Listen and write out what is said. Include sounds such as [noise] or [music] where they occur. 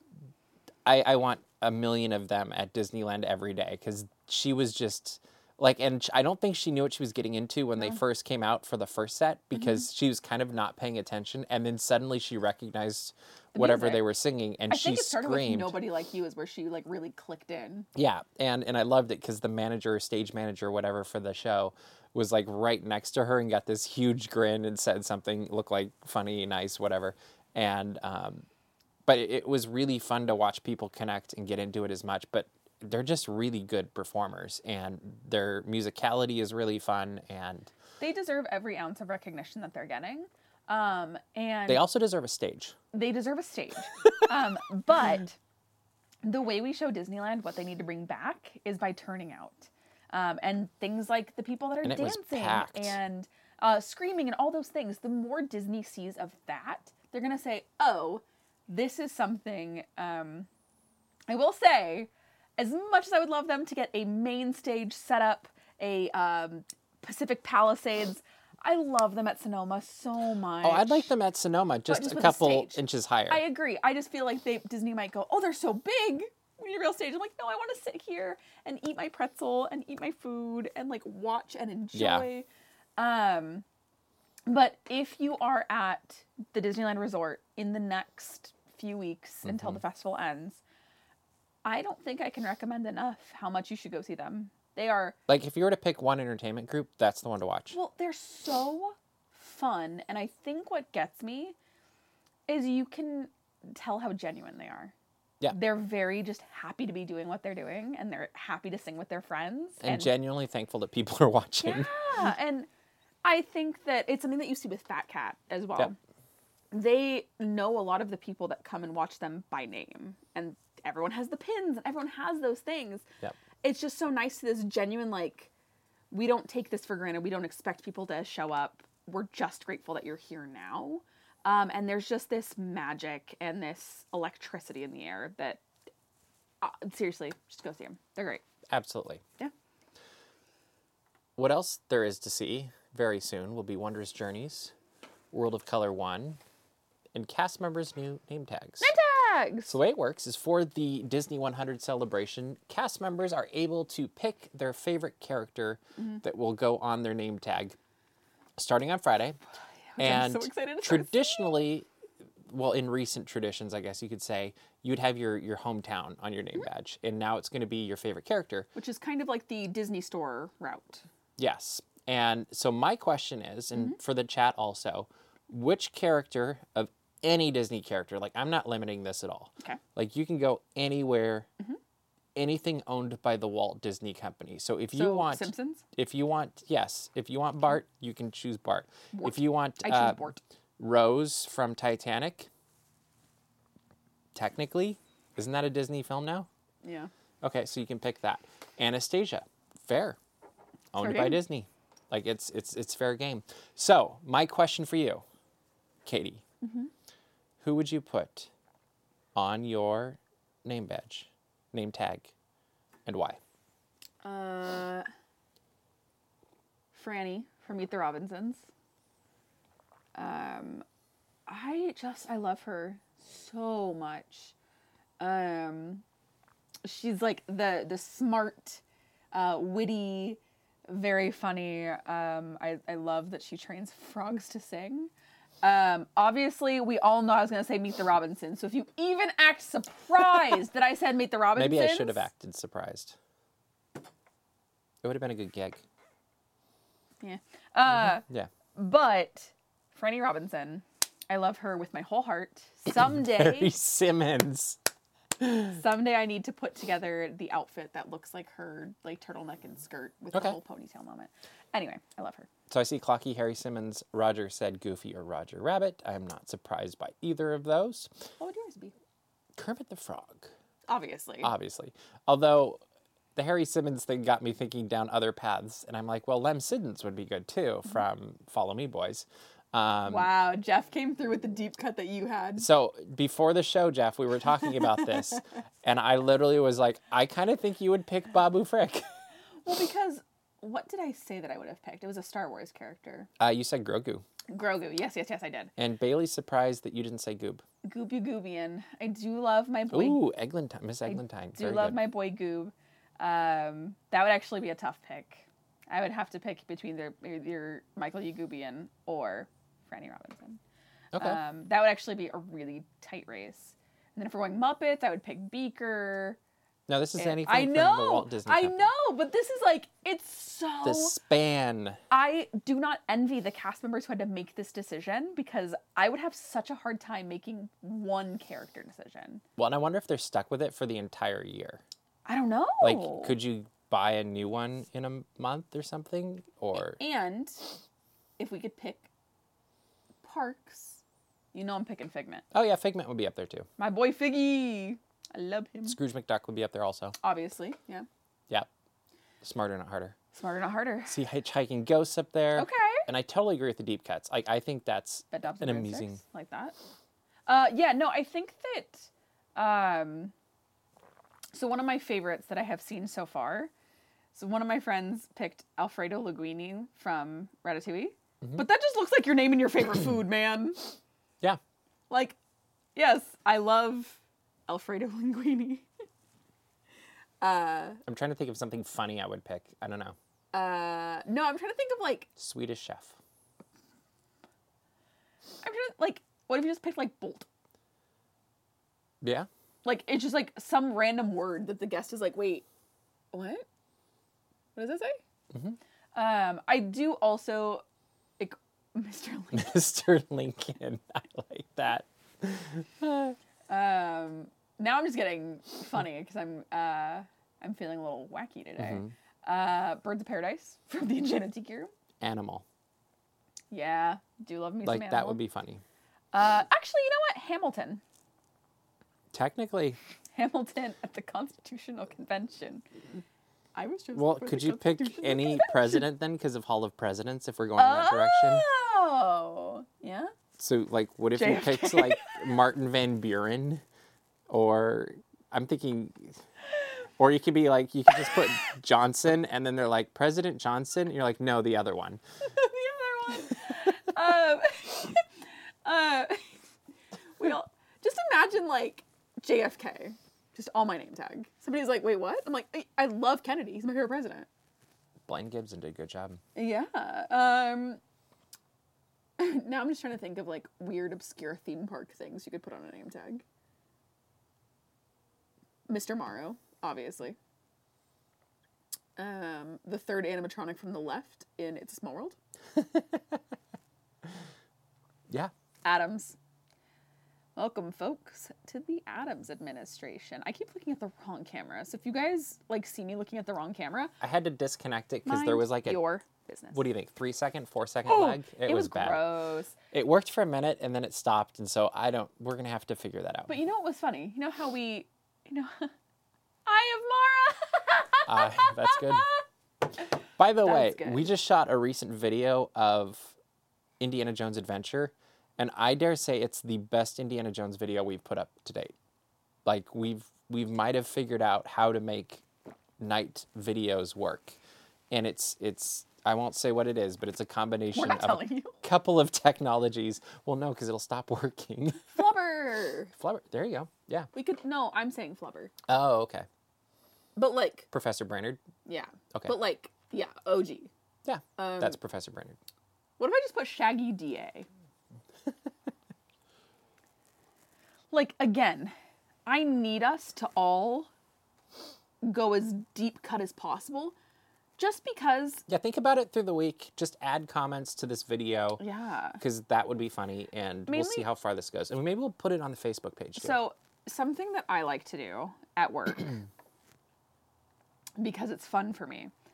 I, I want a million of them at Disneyland every day because she was just Like, and sh- I don't think she knew what she was getting into when they first came out for the first set Mm-hmm. because she was kind of not paying attention. And then suddenly she recognized whatever they music. were singing and I she think it started screamed. with "Nobody Like You" is where she like really clicked in. Yeah, and and I loved it because the manager, stage manager, whatever for the show, was like right next to her and got this huge grin and said something looked like funny, nice, whatever. And um, but it, it was really fun to watch people connect and get into it as much. But they're just really good performers, and their musicality is really fun, and They deserve every ounce of recognition that they're getting, um, and they also deserve a stage. they deserve [laughs] a stage. um, but the way we show Disneyland what they need to bring back is by turning out. Um, and things like the people that are And it was packed. dancing and uh, screaming and all those things, the more Disney sees of that, they're going to say, oh, this is something. Um, I will say, as much as I would love them to get a main stage setup, a um, Pacific Palisades, I love them at Sonoma so much. Oh, I'd like them at Sonoma, just, a just with a couple stage. inches higher. I agree. I just feel like they Disney might go, oh, they're so big. We need a real stage. I'm like, no, I want to sit here and eat my pretzel and eat my food and like watch and enjoy. Um, but if you are at the Disneyland Resort in the next few weeks until the festival ends, I don't think I can recommend enough how much you should go see them. They are like if you were to pick one entertainment group, that's the one to watch. well, they're so fun, and I think what gets me is you can tell how genuine they are. Yeah. They're very just happy to be doing what they're doing and they're happy to sing with their friends. and, genuinely thankful that people are [laughs] watching. yeah, and I think that it's something that you see with Fat Cat as well. Yep. They know a lot of the people that come and watch them by name, and everyone has the pins and everyone has those things. Yep. It's just so nice to this genuine like, we don't take this for granted. We don't expect people to show up. We're just grateful that you're here now. Um, and there's just this magic and this electricity in the air that, uh, seriously, just go see them. They're great. Absolutely. Yeah. What else there is to see very soon will be Wondrous Journeys, World of Color 1, and cast members' new name tags. Tags. So the way it works is for the Disney 100 celebration, cast members are able to pick their favorite character Mm-hmm. that will go on their name tag starting on [sighs] Friday. I'm and so excited to start seeing. traditionally, well, in recent traditions, I guess you could say, you'd have your, your hometown on your name Mm-hmm. badge. And now it's going to be your favorite character. which is kind of like the Disney store route. Yes. And so my question is, and Mm-hmm. for the chat also, which character of any Disney character, like I'm not limiting this at all. Okay. Mm-hmm. Like you can go anywhere, anything owned by the Walt Disney Company. So if you So, want Simpsons? if you want, yes, if you want Bart, you can choose Bart. If you want I choose uh, Bort. Rose from Titanic, technically, isn't that a Disney film now? Yeah. Okay, so you can pick that. Anastasia, fair, owned Fair by game. Disney. Like it's it's it's fair game. So my question for you, Katie, Mm-hmm. who would you put on your name badge, name tag, and why? Uh, Franny from Meet the Robinsons. Um, I just I love her so much. Um, she's like the the smart, uh, witty, very funny. Um, I I love that she trains [laughs] frogs to sing. Um, obviously, we all know I was gonna say Meet the Robinsons. So if you even act surprised that I said Meet the Robinsons, Maybe I should have acted surprised. It would have been a good gig. Yeah. Uh, Yeah. But Franny Robinson, I love her with my whole heart. Barry Someday, Simmons. someday I need to put together the outfit that looks like her, like turtleneck and skirt with Okay. the whole ponytail moment. Anyway, I love her. So I see Clocky Harry Simmons, Roger said Goofy or Roger Rabbit. I am not surprised by either of those. What would yours be? Kermit the Frog. Obviously. obviously. Although the Harry Simmons thing got me thinking down other paths, and I'm like, well, Lem Siddons would be good too Mm-hmm. from Follow Me Boys. Um, wow, Jeff came through with the deep cut that you had. So before the show, Jeff, we were talking about [laughs] this, and I literally was like, I kind of think you would pick Babu Frick. [laughs] Well, because what did I say that I would have picked? It was a Star Wars character. Uh, you said Grogu, Grogu. Yes, yes, yes, I did. and Bailey's surprised that you didn't say Goob. Gooby Goobian. I do love my boy Ooh, Eglantine, Miss Eglantine. do very love good. my boy Goob. Um, that would actually be a tough pick. I would have to pick between their your Michael Yagubian or Franny Robinson. Okay. Um, that would actually be a really tight race. And then if we're going Muppets, I would pick Beaker. no, this is And- anything I from know, the Walt Disney I Company. know, but this is like it's so. The span. I do not envy the cast members who had to make this decision because I would have such a hard time making one character decision. Well, and I wonder if they're stuck with it for the entire year. I don't know. Like, could you buy a new one in a m- month or something? Or and if we could pick parks, you know I'm picking Figment. oh yeah, Figment would be up there too. My boy Figgy, I love him. Scrooge McDuck would be up there also. Obviously, yeah. Yeah, smarter not harder. Smarter not harder. See hitchhiking ghosts up there. Okay. And I totally agree with the deep cuts. Like I think that's Bed Dobbs an and amazing. Broomsticks, like that. Uh, yeah, no, I think that. Um, so one of my favorites that I have seen so far. So one of my friends picked Alfredo Linguini from Ratatouille, but that just looks like your name and your favorite food, man. Yeah. Like, yes, I love Alfredo [laughs] Linguini. uh, I'm trying to think of something funny I would pick. I don't know. uh, no, I'm trying to think of like Swedish Chef. I'm trying to like what if you just picked like Bolt? Yeah. [laughs] Like it's just like some random word that the guest is like, wait, what? What does that say? Mm-hmm. Um, I do also, like, [laughs] Mr. Lincoln. Mr. Lincoln. I like that. Um, now I'm just getting funny because I'm uh, I'm feeling a little wacky today. Mm-hmm. Uh, Birds of Paradise [laughs] from the Enchanted Tiki Room. Animal. Yeah, do love me Like some animal. that would be funny. Uh, actually, you know what? Hamilton. Technically, Hamilton at the Constitutional Convention. I was just well, could you pick [laughs] any president then because of Hall of Presidents if we're going in that direction? Oh, yeah. [laughs] So, like, what if you picked JFK. [laughs] like Martin Van Buren, or I'm thinking, or you could be like, you could just put Johnson, and then they're like President Johnson, and you're like, no, the other one. the other one. um, [laughs] uh, [laughs] we all just imagine like JFK, just all my name tag. Somebody's like, "Wait, what?" I'm like, "I, I love Kennedy. He's my favorite president." Blaine Gibson did a good job. Yeah. Um. [laughs] now I'm just trying to think of like weird, obscure theme park things you could put on a name tag. Mr. Morrow, obviously. Um, the third animatronic from the left in It's a Small World. Yeah, Adams. Welcome, folks, to the Adams administration. I keep looking at the wrong camera, so if you guys like see me looking at the wrong camera, I had to disconnect it because there mind was like a your business. what do you think, three second, four second Oh, lag? It, was, bad. gross. It worked for a minute and then it stopped, and so I don't. We're gonna have to figure that out. But you know what was funny? You know how we, you know, [laughs] I [laughs] am Mara. Uh, that's [laughs] good. By the way, was good. we just shot a recent video of Indiana Jones Adventure, and I dare say it's the best Indiana Jones video we've put up to date. Like we've we might have figured out how to make night videos work, and it's it's I won't say what it is, but it's a combination We're not of a telling you. [laughs] couple of [laughs] technologies. Well, no, because it'll stop [laughs] working. Flubber. Flubber, there you go. Yeah. We could no. I'm saying flubber, Oh, okay. but like Professor Brainerd. yeah. Okay. But like yeah. OG. Yeah, that's Um, Professor Brainerd. What if I just put Shaggy DA? [laughs] like, again, I need us to all go as deep cut as possible just because. Yeah, think about it through the week. Just add comments to this video Yeah. because that would be funny, and we'll Mainly- see how far this goes. And maybe we'll put it on the Facebook page. Too. So, something that I like to do at work [clears throat] because it's fun for me,